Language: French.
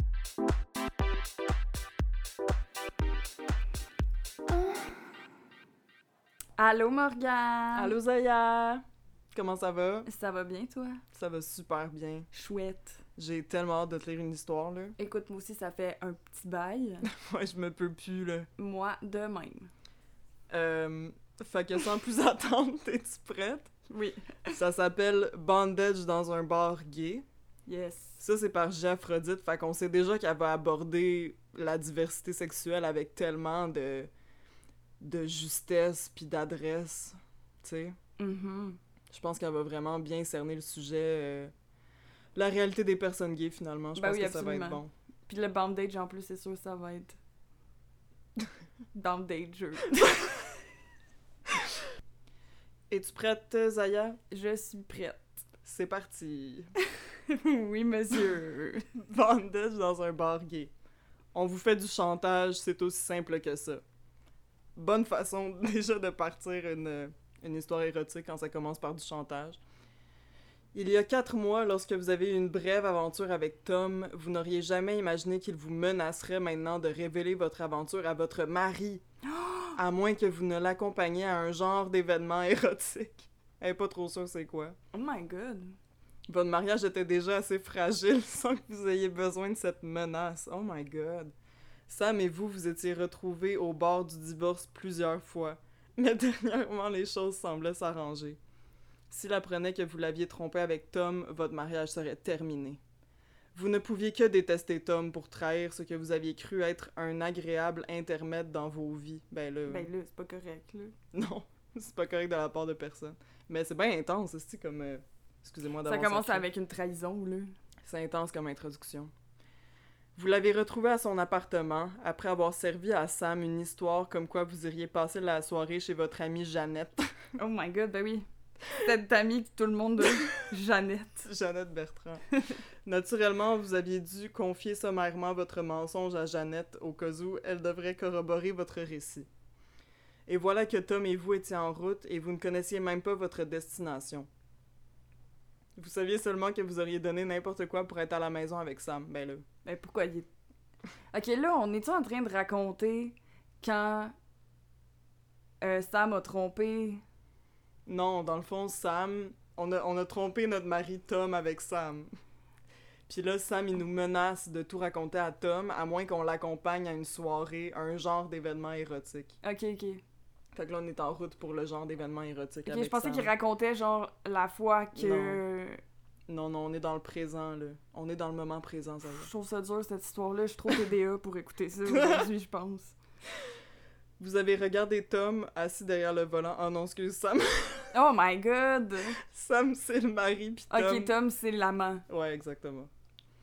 Allô Morgane. Allô Zaya Comment ça va Ça va bien toi Ça va super bien. Chouette. J'ai tellement hâte de te lire une histoire là. Écoute, moi aussi ça fait un petit bail. Ouais, je me peux plus là. moi de même. Euh, fait que sans plus attendre, t'es-tu prête Oui. Ça s'appelle Bandage dans un bar gay. Yes. Ça, c'est par Japhrodite. Fait qu'on sait déjà qu'elle va aborder la diversité sexuelle avec tellement de, de justesse puis d'adresse. Tu sais, Mhm. je pense qu'elle va vraiment bien cerner le sujet, euh, la réalité des personnes gays finalement. Je Ben pense oui, que ça va être absolument. bon. Puis le bandage en plus, c'est sûr ça va être bandageux. Es-tu prête, Zaya? Je suis prête. C'est parti! oui monsieur. Bandage dans un bar gay. On vous fait du chantage, c'est aussi simple que ça. Bonne façon déjà de partir une, une histoire érotique quand ça commence par du chantage. Il y a quatre mois, lorsque vous avez eu une brève aventure avec Tom, vous n'auriez jamais imaginé qu'il vous menacerait maintenant de révéler votre aventure à votre mari, à moins que vous ne l'accompagniez à un genre d'événement érotique. Elle est pas trop sûre c'est quoi. Oh my god. Votre mariage était déjà assez fragile sans que vous ayez besoin de cette menace. Oh my god. Sam et vous vous étiez retrouvés au bord du divorce plusieurs fois, mais dernièrement les choses semblaient s'arranger. S'il apprenait que vous l'aviez trompé avec Tom, votre mariage serait terminé. Vous ne pouviez que détester Tom pour trahir ce que vous aviez cru être un agréable intermède dans vos vies. Ben là, Ben là, c'est pas correct là. non, c'est pas correct de la part de personne. Mais c'est bien intense, c'est comme... euh, Excusez-moi Ça d'avoir commence sacré. avec une trahison là. C'est intense comme introduction. Vous l'avez retrouvé à son appartement après avoir servi à Sam une histoire comme quoi vous iriez passer la soirée chez votre amie Jeannette. Oh my god, ben oui. Cette amie que tout le monde a, Jeannette. Jeannette Bertrand. Naturellement, vous aviez dû confier sommairement votre mensonge à Jeannette au cas où elle devrait corroborer votre récit. Et voilà que Tom et vous étiez en route et vous ne connaissiez même pas votre destination. Vous saviez seulement que vous auriez donné n'importe quoi pour être à la maison avec Sam. Ben là, Ben pourquoi il est... Ok, là, on est-tu en train de raconter quand euh, Sam a trompé... Non, dans le fond, Sam, on a, on a trompé notre mari Tom avec Sam. Puis là, Sam, il nous menace de tout raconter à Tom, à moins qu'on l'accompagne à une soirée, à un genre d'événement érotique. Ok, ok. Fait que là, on est en route pour le genre d'événement érotique Ok, avec je pensais Sam. qu'il racontait, genre, la fois que... Non, non, on est dans le présent, là. On est dans le moment présent, ça y est. Je trouve ça dur, cette histoire-là. Je suis trop TDA pour écouter ça aujourd'hui, je pense. Vous avez regardé Tom assis derrière le volant. Oh non, excuse, Sam. Oh my god! Sam, c'est le mari, puis Tom... Ok, Tom, c'est l'amant. Ouais, exactement.